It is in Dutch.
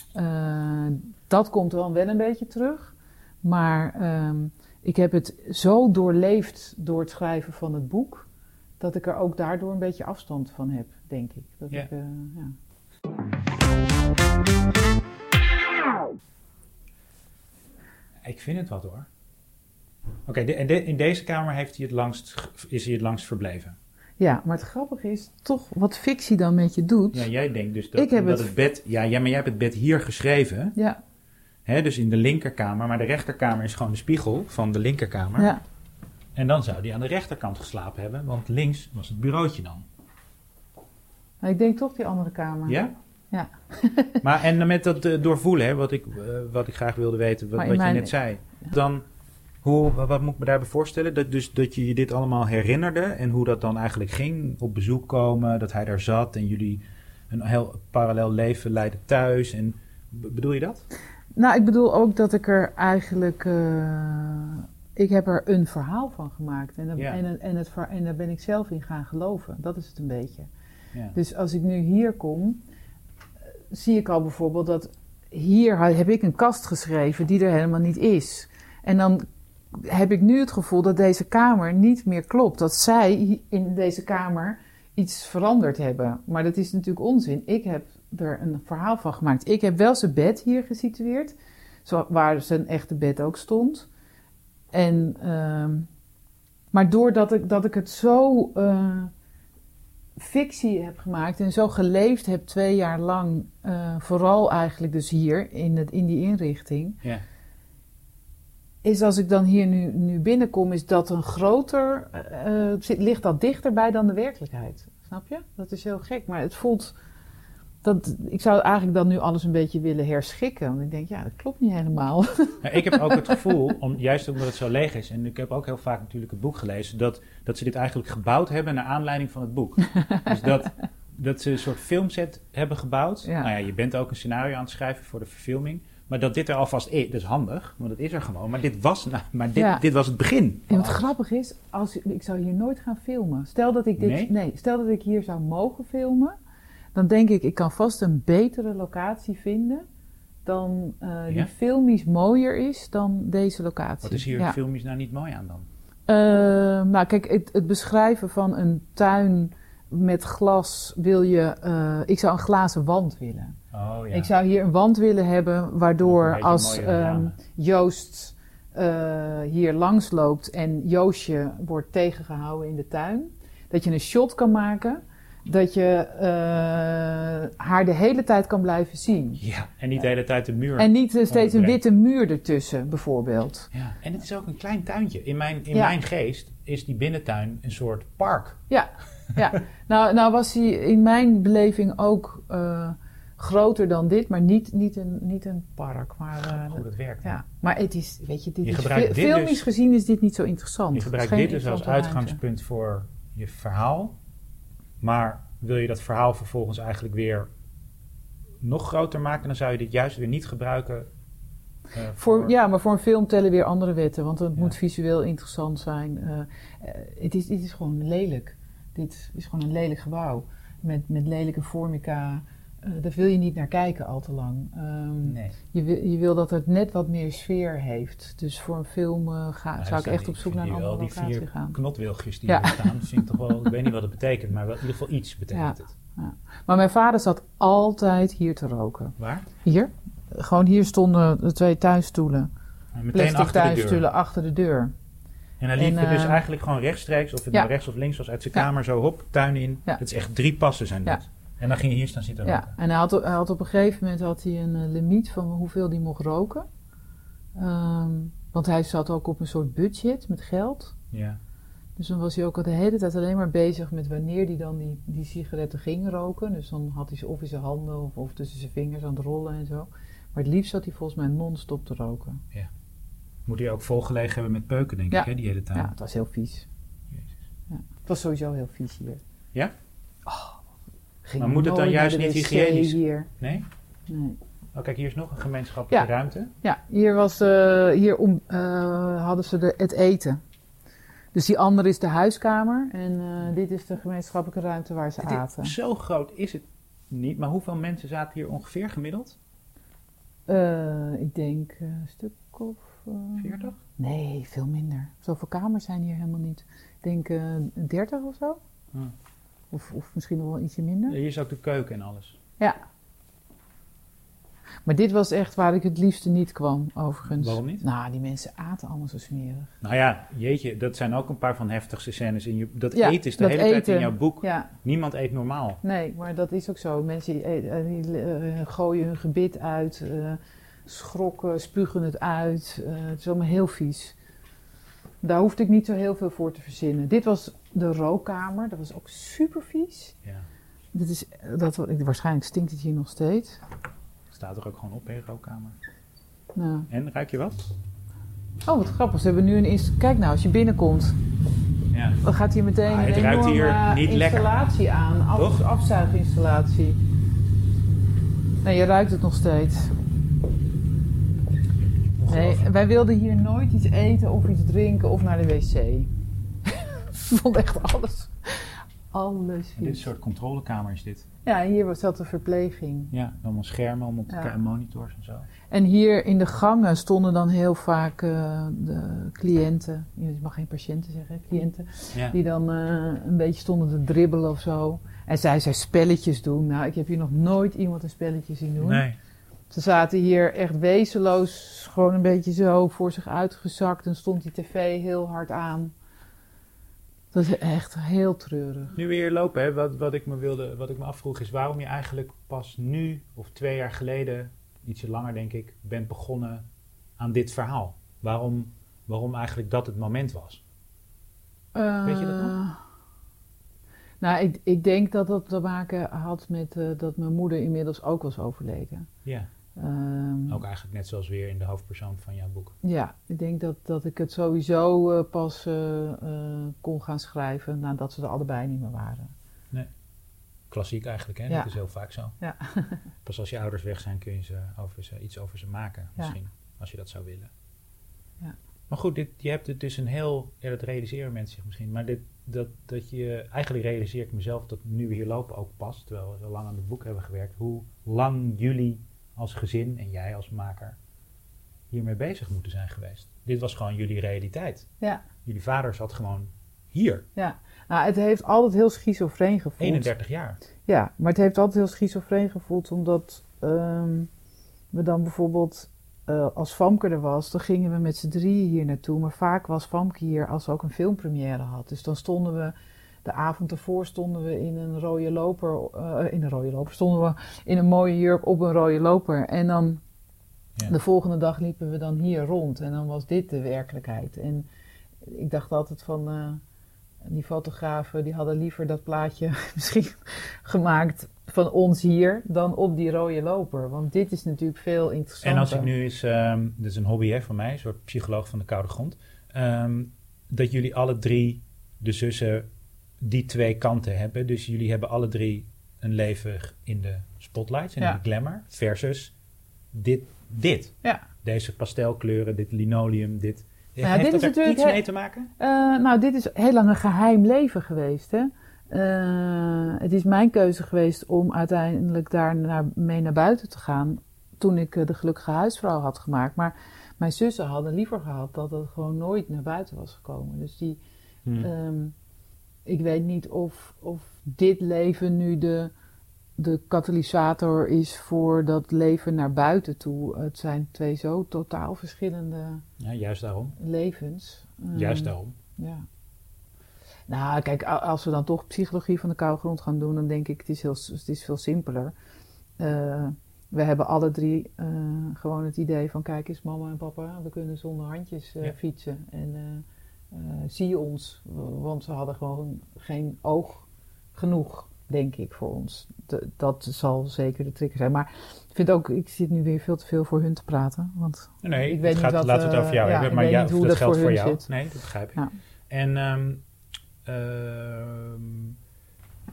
Eh, dat komt dan wel een beetje terug, maar ehm, ik heb het zo doorleefd door het schrijven van het boek, dat ik er ook daardoor een beetje afstand van heb, denk ik. Dat Ja. ik eh, ja. Ik vind het wat hoor. Oké, de- en de- in deze kamer heeft hij het langst, ge- is hij het langst verbleven. Ja, maar het grappige is toch wat fictie dan met je doet. Ja, Ja, jij denkt dus dat, Ik heb omdat het- het bed... Ja, ja, maar jij hebt het bed hier geschreven, ja, hè, dus in de linkerkamer. Maar de rechterkamer is gewoon de spiegel van de linkerkamer. ja, En dan zou hij aan de rechterkant geslapen hebben, want links was het bureautje dan. Maar Ik denk toch die andere kamer. Ja? Ja. maar en met dat eh, doorvoelen, hè, wat, ik, eh, wat ik graag wilde weten, wat, Maar in wat je mijn- net zei. Dan, hoe, wa- wat moet ik me daarbij voorstellen? Dat, dus, dat je je dit allemaal herinnerde en hoe dat dan eigenlijk ging. Op bezoek komen, dat hij daar zat en jullie een heel parallel leven leiden thuis. En, b- bedoel je dat? Nou, ik bedoel ook dat ik er eigenlijk. eh, ik heb er een verhaal van gemaakt. En, daar- Ja. en, en, het, ver- en daar ben ik zelf in gaan geloven. Dat is het een beetje. Ja. Dus als ik nu hier kom, eh, zie ik al bijvoorbeeld dat hier ha- heb ik een kast geschreven die er helemaal niet is. En dan heb ik nu het gevoel dat deze kamer niet meer klopt. Dat zij hi- in deze kamer iets veranderd hebben. Maar dat is natuurlijk onzin. Ik heb er een verhaal van gemaakt. Ik heb wel zijn bed hier gesitueerd, zo- waar zijn echte bed ook stond. En, ehm, maar doordat ik, dat ik het zo. eh, fictie heb gemaakt en zo geleefd heb twee jaar lang, eh, vooral eigenlijk dus hier in, het, in die inrichting, Ja. is als ik dan hier nu, nu binnenkom, is dat een groter, eh, eh, zit, ligt dat dichterbij dan de werkelijkheid. Snap je? Dat is heel gek, maar het voelt, dat, ik zou eigenlijk dan nu alles een beetje willen herschikken. Want ik denk, ja, dat klopt niet helemaal. Nou, ik heb ook het gevoel, om, juist omdat het zo leeg is, en ik heb ook heel vaak natuurlijk het boek gelezen, dat, dat ze dit eigenlijk gebouwd hebben naar aanleiding van het boek. Dus dat, dat ze een soort filmset hebben gebouwd. Ja. Nou ja, je bent ook een scenario aan het schrijven voor de verfilming. Maar dat dit er alvast is, dat is handig, want dat is er gewoon. Maar dit was, nou, maar dit, Ja. dit was het begin. En wat grappig is, als, ik zou hier nooit gaan filmen. Stel dat, ik dit, Nee? nee? stel dat ik hier zou mogen filmen, dan denk ik, ik kan vast een betere locatie vinden dan eh, die Ja? filmisch mooier is dan deze locatie. Wat is hier Ja. filmisch nou niet mooi aan dan? Eh, nou, kijk, het, het beschrijven van een tuin met glas wil je. eh, ik zou een glazen wand willen. Oh ja. Ik zou hier een wand willen hebben, waardoor Een als beetje mooie ehm, ramen. Joost eh, hier langs loopt en Joostje wordt tegengehouden in de tuin, dat je een shot kan maken. Dat je eh, haar de hele tijd kan blijven zien. ja. En niet de hele tijd de muur. En niet eh, steeds een Onderbrengen. witte muur ertussen, bijvoorbeeld. Ja, en het is ook een klein tuintje. In mijn, in Ja. mijn geest is die binnentuin een soort park. Ja, ja. Nou, nou was hij in mijn beleving ook eh, groter dan dit, maar niet, niet, een, niet een park. Maar, eh, Goed, dat werkt. ja. maar het is, weet je, dit Je is gebruikt fi- dit filmisch dus- gezien is dit niet zo interessant. Je gebruikt Het is dit geen dus als interessante uitgangspunt voor je verhaal. Maar wil je dat verhaal vervolgens eigenlijk weer nog groter maken, dan zou je dit juist weer niet gebruiken. eh, ruimte. Voor, ja, maar voor een film tellen weer andere wetten, want het Ja. moet visueel interessant zijn. Eh, eh, het, is, dit is gewoon lelijk. Dit is gewoon een lelijk gebouw met, met lelijke formica. Eh, daar wil je niet naar kijken al te lang. Ehm, Nee. Nou, Je wil, je wil dat het net wat meer sfeer heeft. Dus voor een film eh, ga, Nou, zou dus ik dan- echt op zoek vind naar een die wel, andere Die locatie vier gaan. knotwilgjes die Ja. hier staan, vind ik toch wel, ik weet niet wat het betekent, maar wel, in ieder geval iets betekent Ja. het. Maar mijn vader zat altijd hier te roken. Waar? Hier? Gewoon hier stonden de twee tuinstoelen. Maar Meteen Plastic achter de deur. tuinstoelen achter de deur. En hij En, liep er dus eh, eigenlijk gewoon rechtstreeks, of het ja. nou rechts of links was, uit zijn Ja. kamer zo hop, tuin in. Ja. Dat is echt drie passen zijn dat. En dan ging hij hier staan zitten Ja, roken. en hij had, hij had op een gegeven moment had hij een eh, limiet van hoeveel hij mocht roken. Ehm, want hij zat ook op een soort budget met geld. Ja. Dus dan was hij ook al de hele tijd alleen maar bezig met wanneer hij dan die, die sigaretten ging roken. Dus dan had hij ze of in zijn handen of, of tussen zijn vingers aan het rollen en zo. Maar het liefst zat hij volgens mij non-stop te roken. Moet hij ook volgelegen hebben met peuken, denk Ja. ik, hè, die hele Ja, tuin. het was heel vies. Nou. Jezus. Ja. Het was sowieso heel vies hier. Ja? Oh, ging Maar moet het dan nooit naar juist de niet wc hygiënisch? Hier. Nee? Nee. Oh, kijk, hier is nog een gemeenschappelijke ruimte. Ja, hier, was, eh, hier om, eh, hadden ze de, het eten. Dus die andere is de huiskamer en eh, dit is de gemeenschappelijke ruimte waar ze Het is- aten. zo groot is het niet, maar hoeveel mensen zaten hier ongeveer gemiddeld? Eh, ik denk eh, een stuk of. eh, 40? Nee, veel minder. Zoveel kamers zijn hier helemaal niet. Ik denk eh 30 of zo. Hmm. Of, of misschien nog wel ietsje minder. Hier is ook de keuken en alles. Ja. Maar dit was echt waar ik het liefste niet kwam, overigens. Waarom niet? Nou, die mensen aten allemaal zo smerig. Nou ja, jeetje, dat zijn ook een paar van heftigste scènes. In je, dat Ja, eten is de dat hele tijd in eten. jouw boek. Ja, Niemand eet normaal. nee, maar dat is ook zo. Mensen die, eh, eh, die, eh, gooien hun gebit uit, eh, schrokken, spugen het uit. Eh, het is allemaal heel vies. Daar hoefde ik niet zo heel veel voor te verzinnen. Dit was de rookkamer, dat was ook super vies. Ja. Dit is, dat, waarschijnlijk stinkt het hier nog steeds. Staat er ook gewoon op in de rookkamer. Nou. En ruik je wat? Oh, wat grappig. Ze hebben nu een inst- Kijk nou, als je binnenkomt, Ja. dan gaat hier meteen Ah, een het ruikt enorme hier niet lekker. installatie aan. Af, Toch? Afzuiginstallatie. Nee, je ruikt het nog steeds. Nee, wij wilden hier nooit iets eten of iets drinken of naar de wc. Ik vond echt alles. Alles Dit is een vies. soort controlekamer is dit. Ja, en hier zat de verpleging. Ja, allemaal schermen, allemaal Ja. ka- monitors en zo. En hier in de gangen stonden dan heel vaak eh, de cliënten. Je mag geen patiënten zeggen, hè, cliënten. Ja. Die dan eh, een beetje stonden te dribbelen of zo. En zij zei spelletjes doen. Nou, ik heb hier nog nooit iemand een spelletje zien doen. Nee. Ze zaten hier echt wezenloos, gewoon een beetje zo voor zich uitgezakt. En stond die tv heel hard aan. Dat is echt heel treurig. Nu weer lopen, hè, wat, wat, ik me wilde, wat ik me afvroeg is waarom je eigenlijk pas nu of twee jaar geleden, ietsje langer denk ik, bent begonnen aan dit verhaal. Waarom, waarom eigenlijk dat het moment was. Weet je dat nog? Eh, Nou, ik, ik denk dat dat te maken had met eh, dat mijn moeder inmiddels ook was overleden. Ja. Ehm, Ook eigenlijk net zoals weer in de hoofdpersoon van jouw boek. Ja, ik denk dat, dat ik het sowieso eh, pas eh, eh, kon gaan schrijven nadat ze er allebei niet meer waren. Klassiek eigenlijk, hè? Ja. Dat is heel vaak zo. Ja. Pas als je ouders weg zijn kun je ze over ze, iets over ze maken, misschien. Als je dat zou willen. Ja. Maar goed, dit, je hebt het dus een heel... Ja, dat realiseren mensen zich misschien. Maar dit, dat, dat je... Eigenlijk realiseer ik mezelf dat nu we hier lopen ook pas... terwijl we zo lang aan het boek hebben gewerkt... hoe lang jullie als gezin en jij als maker... hiermee bezig moeten zijn geweest. Dit was gewoon jullie realiteit. Ja, Jullie vader zat gewoon hier. ja. Nou, het heeft altijd heel schizofreen gevoeld. 31 jaar. Ja, maar het heeft altijd heel schizofreen gevoeld, omdat ehm, we dan bijvoorbeeld, eh, als Famke er was, dan gingen we met z'n drieën hier naartoe. Maar vaak was Famke hier als ze ook een filmpremière had. Dus dan stonden we, de avond ervoor stonden we in een rode loper, eh, in een rode loper, stonden we in een mooie jurk op een rode loper. En dan Ja. de volgende dag liepen we dan hier rond en dan was dit de werkelijkheid. En ik dacht altijd van... eh, die fotografen die hadden liever dat plaatje misschien gemaakt van ons hier dan op die rode loper. Want dit is natuurlijk veel interessanter. En als ik nu eens, ehm dit is een hobby hè, van mij, een soort psycholoog van de koude grond, ehm, dat jullie alle drie, de zussen, die twee kanten hebben. Dus jullie hebben alle drie een leven g- in de spotlights, en Ja. in de glamour, versus dit, dit. Ja. Deze pastelkleuren, dit linoleum, dit. Ja, Heeft dit dat is er natuurlijk iets he- mee te maken? Eh, nou, dit is heel lang een geheim leven geweest. Hè? Eh, het is mijn keuze geweest om uiteindelijk daar naar, mee naar buiten te gaan. Toen ik eh, de gelukkige huisvrouw had gemaakt. Maar mijn zussen hadden liever gehad dat het gewoon nooit naar buiten was gekomen. Dus die, Hm. Ehm, ik weet niet of, of dit leven nu de, de katalysator is voor dat leven naar buiten toe. Het zijn twee zo totaal verschillende Ja, juist daarom. levens. Ehm, Juist daarom. Ja. Nou, kijk, a- als we dan toch psychologie van de koude grond gaan doen, dan denk ik het is, heel, s- het is veel simpeler. Eh, we hebben alle drie eh, gewoon het idee van: kijk eens, mama en papa, we kunnen zonder handjes eh, Ja. fietsen. En eh, eh, zie je ons, w- want ze hadden gewoon geen oog genoeg, denk ik, voor ons. D- dat zal zeker de trigger zijn. Maar ik vind ook, ik zit nu weer veel te veel voor hun te praten. Want Nee, Ik het weet niet gaat, wat, laten we het eh, over jou ja, hebben, ik maar weet ja, niet of hoe dat, dat geldt voor voor hun jou. zit. Nee, dat begrijp ik. Ja. En ehm, ehm,